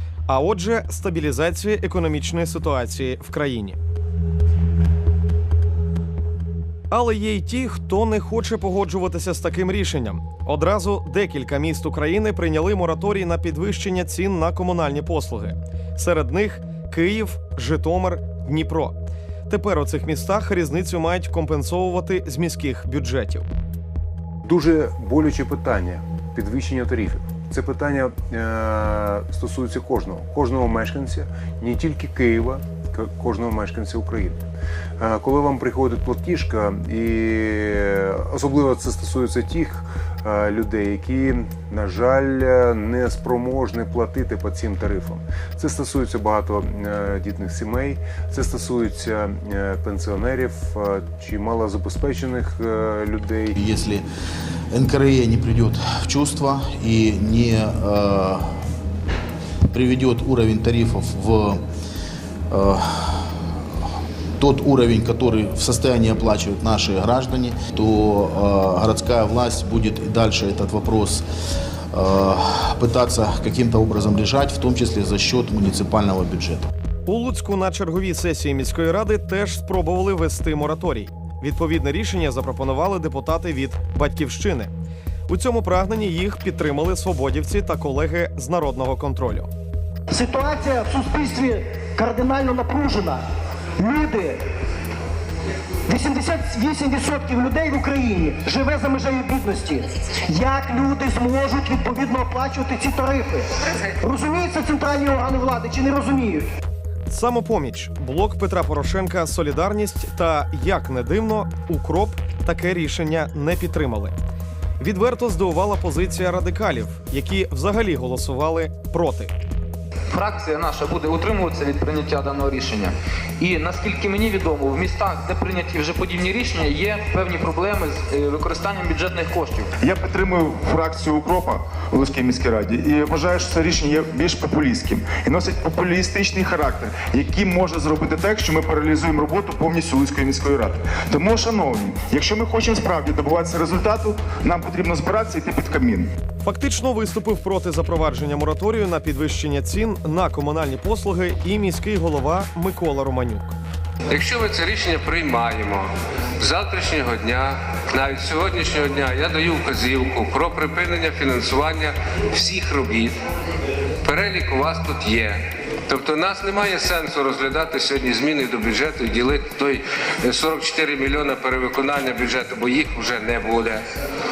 а отже, стабілізації економічної ситуації в країні. Але є й ті, хто не хоче погоджуватися з таким рішенням. Одразу декілька міст України прийняли мораторій на підвищення цін на комунальні послуги. Серед них Київ, Житомир, Дніпро. Тепер у цих містах різницю мають компенсовувати з міських бюджетів. Дуже болюче питання підвищення тарифів. Це питання е, стосується кожного, кожного мешканця, не тільки Києва, кожного мешканця України. Е, коли вам приходить платіжка, і особливо це стосується тих е, людей, які, на жаль, е, не спроможні платити по цим тарифам. Це стосується багатодітних сімей, це стосується е, пенсіонерів е, чи малозабезпечених е, людей. Если НКРЕ не придет в чувство и не приведет уровень тарифов в тот уровень, который в состоянии оплачивать наши граждане, то э, городская власть будет и дальше этот вопрос э, пытаться каким-то образом решать, в том числе за счет муниципального бюджета. У Луцьку на черговій сесії міської ради теж спробували вести мораторій. Відповідне рішення запропонували депутати від батьківщини. У цьому прагненні їх підтримали свободівці та колеги з народного контролю. Ситуація в суспільстві кардинально напружена. Люди, 88% людей в Україні живе за межею бідності. Як люди зможуть відповідно оплачувати ці тарифи? Розуміють це центральні органи влади чи не розуміють? Самопоміч, блок Петра Порошенка, Солідарність та як не дивно, укроп таке рішення не підтримали. Відверто здивувала позиція радикалів, які взагалі голосували проти. Фракція наша буде утримуватися від прийняття даного рішення. І наскільки мені відомо, в містах, де прийняті вже подібні рішення, є певні проблеми з е, використанням бюджетних коштів. Я підтримую фракцію Укропа у Луцькій міській раді і вважаю, що це рішення є більш популістським і носить популістичний характер, який може зробити так, що ми паралізуємо роботу повністю Луцької міської ради. Тому, шановні, якщо ми хочемо справді добуватися результату, нам потрібно збиратися йти під камін. Фактично виступив проти запровадження мораторію на підвищення цін на комунальні послуги і міський голова Микола Романюк. Якщо ми це рішення приймаємо з завтрашнього дня, навіть сьогоднішнього дня, я даю вказівку про припинення фінансування всіх робіт. Перелік у вас тут є. Тобто, нас немає сенсу розглядати сьогодні зміни до бюджету і ділити той е, 44 мільйона перевиконання бюджету, бо їх вже не буде.